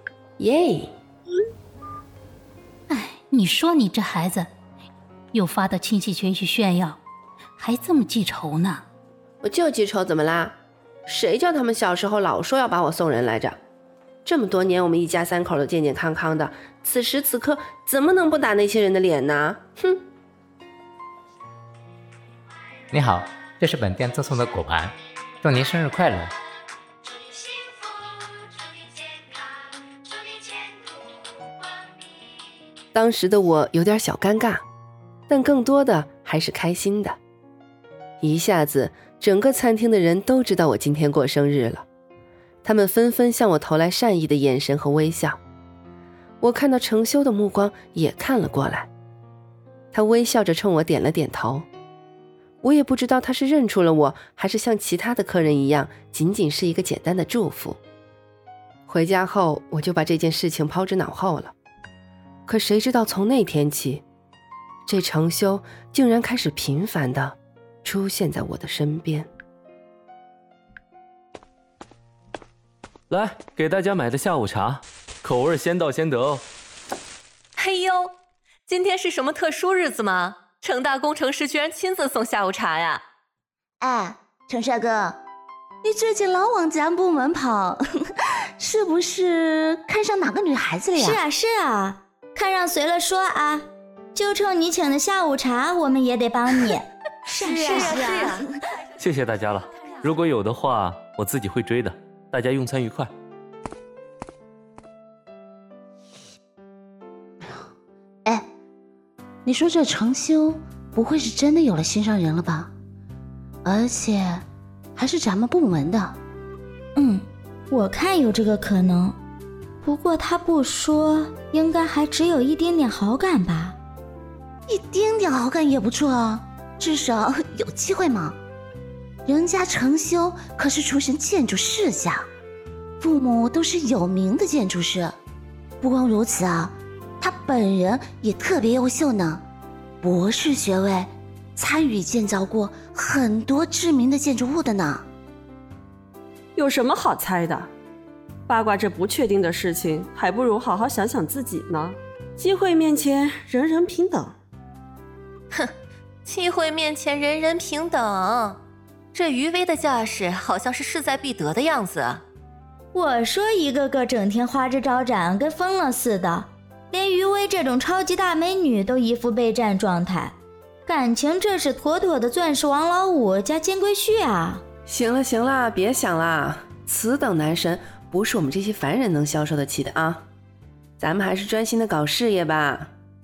耶！哎，你说你这孩子，又发到亲戚群去炫耀，还这么记仇呢？我就记仇，怎么啦？谁叫他们小时候老说要把我送人来着？这么多年，我们一家三口都健健康康的，此时此刻怎么能不打那些人的脸呢？哼！你好，这是本店赠送的果盘，祝您生日快乐。当时的我有点小尴尬，但更多的还是开心的。一下子，整个餐厅的人都知道我今天过生日了，他们纷纷向我投来善意的眼神和微笑。我看到程修的目光也看了过来，他微笑着冲我点了点头。我也不知道他是认出了我，还是像其他的客人一样，仅仅是一个简单的祝福。回家后，我就把这件事情抛之脑后了。可谁知道，从那天起，这程修竟然开始频繁的出现在我的身边。来，给大家买的下午茶，口味先到先得哦。嘿呦，今天是什么特殊日子吗？程大工程师居然亲自送下午茶呀！哎，程帅哥，你最近老往咱部门跑，是不是看上哪个女孩子了呀？是啊是啊。看上谁了说啊！就冲你请的下午茶，我们也得帮你。是啊是啊，谢谢大家了。如果有的话，我自己会追的。大家用餐愉快。哎，你说这程修不会是真的有了心上人了吧？而且还是咱们部门的。嗯，我看有这个可能。不过他不说，应该还只有一点点好感吧？一丁点好感也不错啊，至少有机会嘛。人家程修可是出身建筑世家，父母都是有名的建筑师。不光如此啊，他本人也特别优秀呢，博士学位，参与建造过很多知名的建筑物的呢。有什么好猜的？八卦这不确定的事情，还不如好好想想自己呢。机会面前，人人平等。哼，机会面前人人平等，这余威的架势好像是势在必得的样子。我说一个个整天花枝招展，跟疯了似的，连余威这种超级大美女都一副备战状态，感情这是妥妥的钻石王老五加金龟婿啊！行了行了，别想了，此等男神。不是我们这些凡人能消受得起的啊！咱们还是专心的搞事业吧。